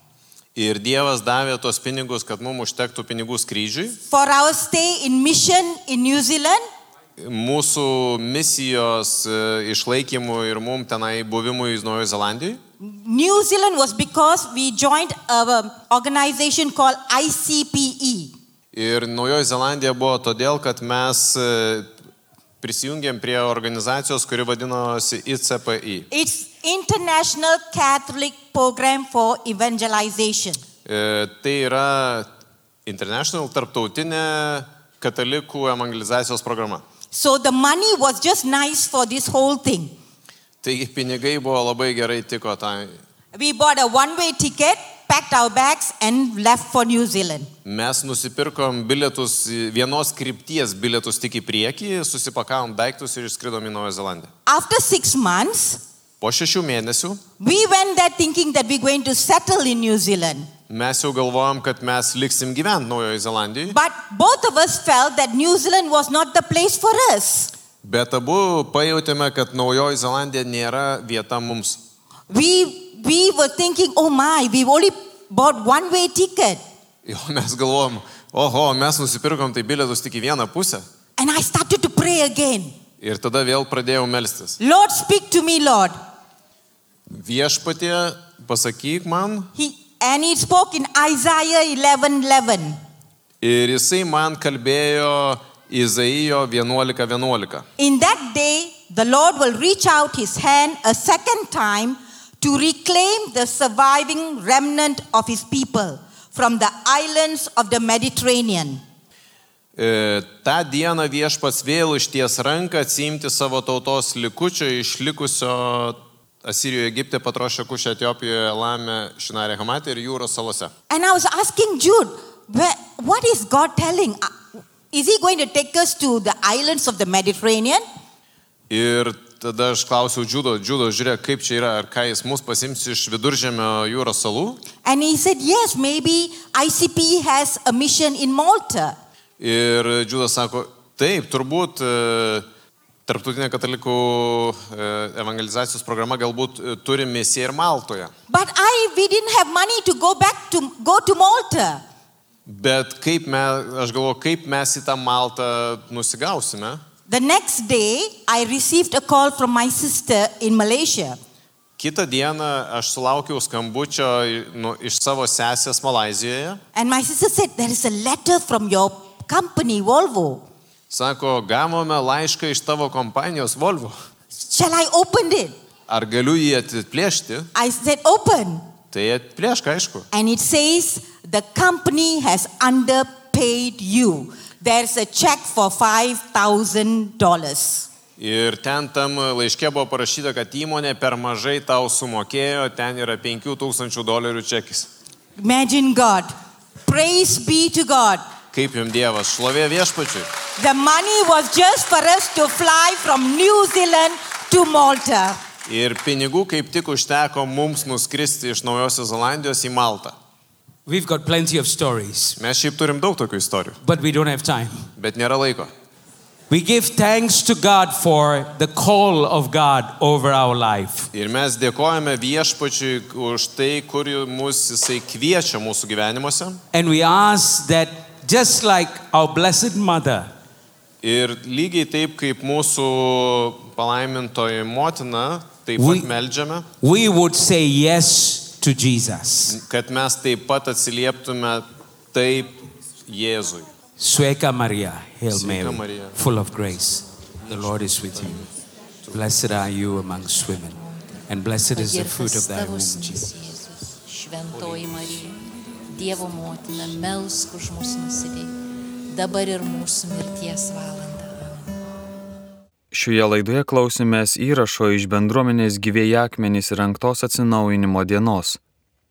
ir Dievas davė tos pinigus, kad mums užtektų pinigų skrydžiui. for our stay in mission in New Zealand, mūsų misijos e, išlaikymui ir mum tenai buvimui Naujojo Zelandijoje. New Zealand was because we joined an organization called ICPE. Ir Naujojo Zelandija buvo todėl, kad mes e, prisijungėm prie organizacijos, kuri vadinosi ICPI. It's International Catholic Program for Evangelization. E, Tai yra International tarptautinė katalikų evangelizacijos programa. So the money was just nice for this whole thing. Taigi pinigai buvo labai gerai tiko tai. We bought a one way ticket, packed our bags, and left for New Zealand. Mes nusipirkom bilietus, į- vienos krypties bilietus tik į priekį, susipakavom daiktus ir išskridom į Naują Zelandiją. After six months, Po šešių mėnesių we went there thinking that we're going to settle in New Zealand. Mes jau galvojom, kad mes liksim gyventi Naujojo Zelandijoje, But both of us felt that New Zealand was not the place for us. bet abu pajutėme, kad Naujojo Zelandija nėra vieta mums. We, we were thinking, oh my, we've only bought one way ticket. Jo mes galvojom, oho, mes nusipirkom tai bilietus tik į vieną pusę. And I started to pray again. Ir tada vėl pradėjau melstis. Lord, speak to me, Lord. Viešpatie, pasakyk man. He, and he spoke in Isaiah 11 11. Ir jisai man kalbėjo Izaijo 11.11. In that day, the Lord will reach out his hand a second time to reclaim the surviving remnant of his people from the islands of the Mediterranean. E, tą dieną viešpats vėl išties ranką atsiimti savo tautos likučio išlikusio Asirijoje, Egipte, Patrošė, Kušė, Etiopijoje, Lame, Šinarė, Hamatė ir jūros salose. And I was asking Jude, where, what is God telling? Uh, Is he going to take us to the islands of the Mediterranean? Ir tada aš klausiau Džudo, Džudo, žiūrėk, kaip čia yra, ar ką jis mus pasims iš viduržėmio jūros salų. And he said, yes, maybe ICP has a mission in Malta. Ir Džudas sako, taip, turbūt e, Tarptautinė katalikų e, evangelizacijos programa galbūt e, turi misiją ir Maltoje. But I, we didn't have money to go back to, go to Malta. Bet kaip mes, aš galvoju, kaip mes į tą Maltą nusigausime. The next day, I received a call from my sister in Malaysia. Kita diena aš sulaukiau skambučio i- nu, iš savo sesės Malazijoje. And my sister said, There is a letter from your company, Volvo. Sako, gavome laišką iš tavo kompanijos Volvo. Shall I open it? Ar galiu jį atplėšti? I said, Open. Tai atplėšk, aišku. And it says, The company has underpaid you. There's a check for $5,000. Ir ten tam laiške buvo parašyta, kad įmonė per mažai tau sumokėjo, ten yra 5000 dolerių čekis. Imagine God. Praise be to God. Kaip jums Dievas, šlovė viešpačiui. The money was just for us to fly from New Zealand to Malta. Ir pinigų kaip tik užteko mums nuskristi iš Naujosios Zelandijos į Maltą. We've got plenty of stories, Mes šiaip turim daug tokių istorijų, but we don't have time. bet nėra laiko. We give thanks to God for the call of God over our life. Ir mes dėkojame viešpačiui už tai, kur mus jisai kviečia mūsų gyvenimuose. And we ask that just like our Blessed Mother, Ir lygiai taip kaip mūsų palaimintoji motina, taip Ui. pat melžiame, we would say yes to Jesus. kad mes taip pat atsilieptume taip Jėzui. Sueca Maria, Hail Sueca Mary, Maria. full of grace. The Lord is with you. Blessed are you amongst women, and blessed is the fruit of thy womb, tavus Jesus. Jėzus. Šventoji Marija, Dievo motina, melsk už mūsų nusidėjimą, dabar ir mūsų mirties valandą. Amen. Šioje laidoje klausėmės įrašo iš bendruomenės gyvėjai akmenys ir anktos atsinaujinimo dienos.